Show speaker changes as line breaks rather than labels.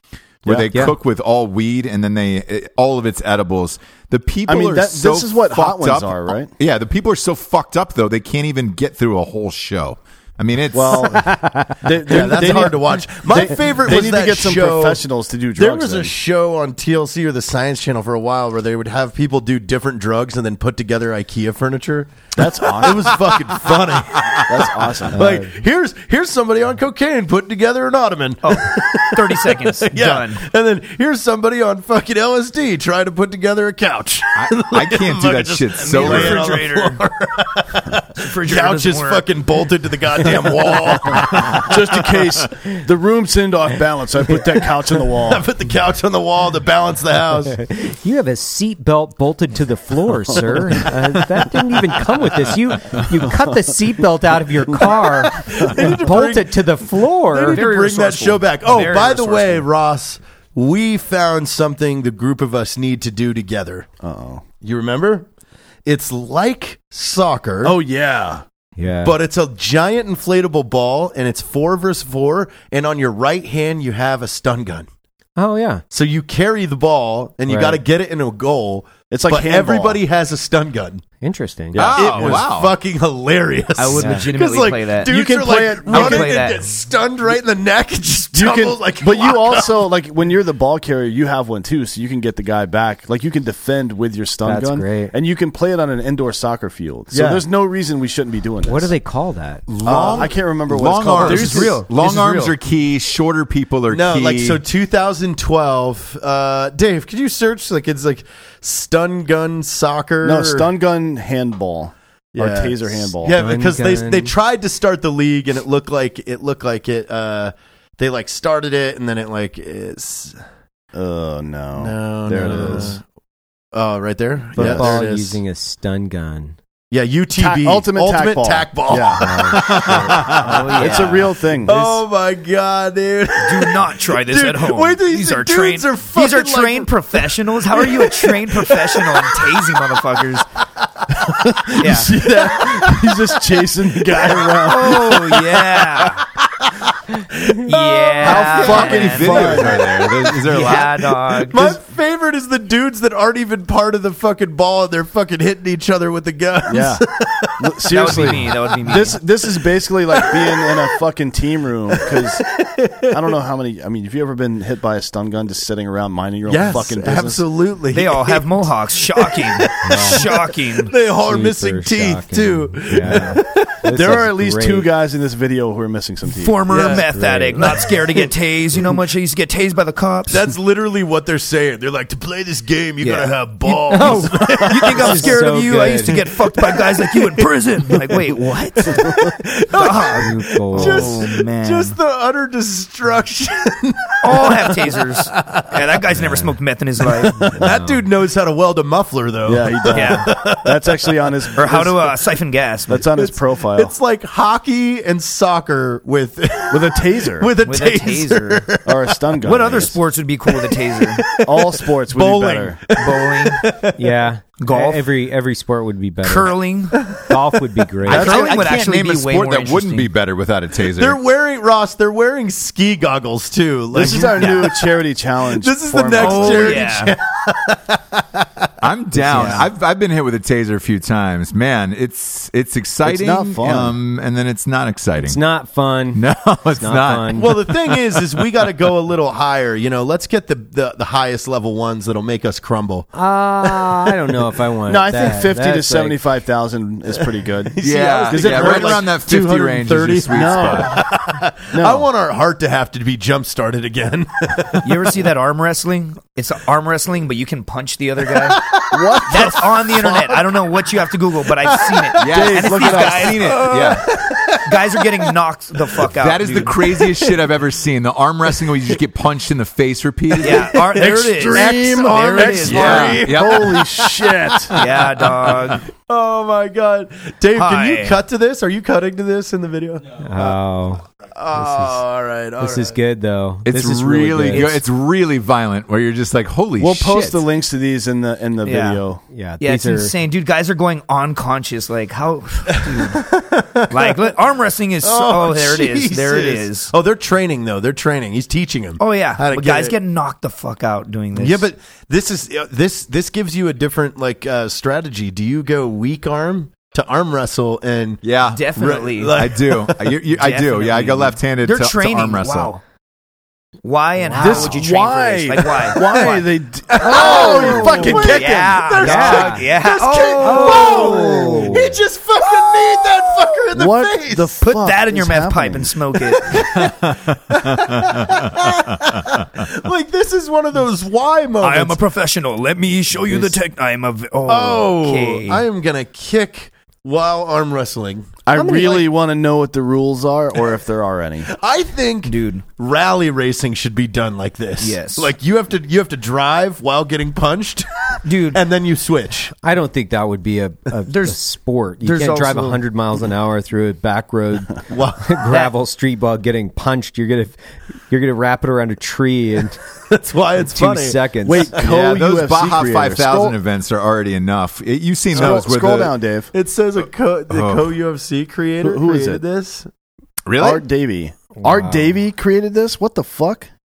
where
Yeah.
they cook with all weed and then they it, all of its edibles. The people
I mean,
are
that-
so
this is what hot
fucked
ones
up.
are, right?
Yeah, the people are so fucked up though they can't even get through a whole show. I mean, it's
Well, they, they,
Yeah, that's
they
hard
need-
to watch. My favorite
They
was
need
that
to get some
show-
professionals to do drugs.
There was
then.
a show on TLC or the Science Channel for a while where they would have people do different drugs and then put together IKEA furniture.
that's
It
awesome.
was fucking funny.
that's awesome.
like here's here's somebody on cocaine putting together an ottoman.
Oh,
Oh, Thirty seconds, done.
And then here's somebody on fucking LSD trying to put together a couch.
I, I can't do that
Just
shit
laying on the
sober.
floor.
Refrigerator
couch
doesn't
is
work.
fucking bolted to the goddamn wall.
just in case the room seemed off balance, I put that couch on the wall.
I put the couch on the wall to balance the house.
You have a seatbelt bolted to the floor, sir. Uh, that didn't even come with this. You you cut the seatbelt out of your car, and bolt
bring-
it to the
They
floor.
need to
Very
bring that
resourceful.
show back. Oh,
Very
by the way,
resourceful.
Ross, we found something the group of us need to do together.
Uh-oh.
You remember? It's like soccer.
Oh yeah.
Yeah,
But it's a giant inflatable ball, and it's four versus four. And on your right hand, you have a stun gun.
oh yeah,
So you carry the ball, and you
Right.
got to get it in a goal.
It's like
but
handball.
everybody has a stun gun.
interesting.
Oh,
it was
wow.
fucking hilarious.
I would
Yeah.
legitimately play that.
Dudes
You can
are
play
like
it-
I would
running
play
and
that.
get stunned right in the neck. And just
You can,
tumbles like,
but you
lock up.
also like when you're the ball carrier, you have one too, so you can get the guy back. Like you can defend with your stun
That's
gun,
great.
and you can play it on an indoor soccer field. So
Yeah.
there's no reason we shouldn't be doing this.
What do they call that?
Uh, I can't remember what
long
it's called.
arms.
This is real.
Long
This is
arms
real.
are key. Shorter people are
No,
key.
like so 2012. Uh, Dave, could you search like it's like stun gun soccer?
no
or-
stun gun handball or
Yeah.
taser handball.
Yeah,
Stun
because they
gun.
they tried to start the league and it looked like it looked like it. Uh, they like started it and then it like it's
Oh no.
no
there
no,
it
no.
is.
Oh, right there. yeah,
Football
there it is.
using a stun gun.
yeah UTB
Tac- ultimate, tack ball. Yeah.
Oh,
It's
yeah.
a real thing.
Oh my god, dude!
Do not try this
Dude,
at home.
wait till you
these
see
are
dudes
trained.
are
these are
fucking like-
trained professionals. How are you a trained professional in tasing motherfuckers? Yeah.
He's just chasing the guy around.
Oh yeah. yeah.
How fucking
man.
videos are there? Is there a lot?
Yeah, dog.
My favorite is the dudes that aren't even part of the fucking ball and they're fucking hitting each other with the guns.
Yeah. Look,
that would
Seriously.
be me. That would be me.
This this is basically like being in a fucking team room because I don't know how many. I mean, have you ever been hit by a stun gun just sitting around minding your own
Yes,
fucking business?
absolutely.
they all have mohawks. Shocking. Shocking.
They all are
Super
missing teeth
shocking.
too.
Yeah.
there are at least two guys in this video who are missing some teeth.
Former
Yeah.
meth addict, not scared to get tased. You know how much I used to get tased by the cops?
That's literally what they're saying. They're like, to play this game, you
Yeah.
gotta have balls.
Oh, you think I'm
This is
scared
so
of you? I
good.
used to get fucked by guys like you in prison. Like, wait, what? Dog.
guys.
oh man,
Just the utter destruction.
all have tasers. Yeah, that guy's never smoked meth in his life.
that dude knows how to weld a muffler, though.
Yeah, he does.
Yeah,
That's actually on his.
or how to uh, siphon gas.
That's on his profile
It's like hockey and soccer with
with a taser
with a
with
taser.
a taser.
or a stun gun.
What
I
other
guess.
sports would be cool with a taser?
All sports would
Bowling.
be better.
Bowling,
Yeah, E-,
Golf?
Every every sport would be better.
curling.
Golf would be great.
I,
Curling
I
would
can't
actually
name
be
a
way
sport
more
that wouldn't be
interesting.
better without a taser.
They're wearing Ross. They're wearing ski goggles too. Like,
This is our new charity challenge.
This is the
format.
next
Oh
charity
yeah,
I'm down.
Yeah.
I've I've been hit with a taser a few times. Man, it's it's exciting.
not fun.
Um, and then it's not exciting.
It's not fun.
no, it's,
not
not.
fun.
Well, the thing is, is we got to go a little higher. You know, let's get the, the the highest level ones that'll make us crumble.
Uh, I don't know if I want.
No, I think
that.
fifty to
That's like-
seventy-five thousand is pretty good.
Yeah,
Does it
yeah
hurt
right
like
around that 50 range is
230?
your sweet spot.
No,
Oh.
I want our heart to have to be jump started again.
you ever see that arm wrestling? It's arm wrestling, but you can punch the other guy. what? That's on the internet. I don't know what you have to Google, but I've seen it.
Yeah,
and it's
look
these
at us.
guys.
I've seen it. Yeah.
Guys are getting knocked the fuck out.
That is the
dude.
craziest shit I've ever seen. The arm wrestling where you just get punched in the face repeatedly.
Yeah, ar- there it is.
Extreme
X-
arm
there it is.
Yeah.
Sorry.
Yep.
Holy shit!
Yeah, dog.
oh my god, Dave, can
Hi.
you cut to this? Are you cutting to this in the video?
Oh,
all right, all
this is good though.
It's
this is
really,
really
good. It's really violent where you're just like, holy
We'll
shit.
post the links to these in the in the
Yeah.
video.
Yeah,
Yeah,
these
it's
are
insane, dude. Guys are going unconscious. Like how? Dude. like li- arm wrestling is. So, oh, there it is. There it
Jesus.
is.
Oh, they're training though. They're training. He's teaching him.
Oh yeah,
how to
but guys
it.
get knocked the fuck out doing this.
Yeah, but this is uh, this this gives you a different like uh, strategy. Do you go weak arm to arm wrestle and
Yeah.
definitely
Right,
I do. I, you, you, I do. Yeah, I go
Definitely.
left handed
they're
to, to
training.
arm wrestle.
wow. Why and how
This-
would you train for this? Like why?
Why they? d-
oh, you fucking
yeah,
kick him.
Yeah,
There's
yeah.
kick.
yeah.
There's kick.
Oh.
Boom. He just fucking need that fucker in the
what
face.
the
Put
fuck
that in your
is
meth
happening?
pipe and smoke it.
like this is one of those why moments.
professional. Let me show you the tech. I am a.
oh,
okay.
I am gonna kick while arm wrestling.
I really want to know what the rules are, or if there are any.
I think,
Dude.
rally racing should be done like this.
Yes.
like you have to you have to drive while getting punched,
Dude.
and then you switch.
I don't think that would be a, a,
There's-
a sport. You
there's
can't drive
also-
100 miles an hour through a back road,
Well,
gravel street while getting punched. You're gonna you're gonna wrap it around a tree in
that's why it's
two
funny.
seconds.
Wait, co
Yeah, those
UFC
Baja
creators.
5000
Scroll-
events are already enough. It, you've seen
Scroll,
those with
scroll
the,
down, Dave.
It says a co- the
Oh.
co UFC creator
Who- who is
created
it?
this.
Really?
Art Davey. Art Davey created this. What the fuck?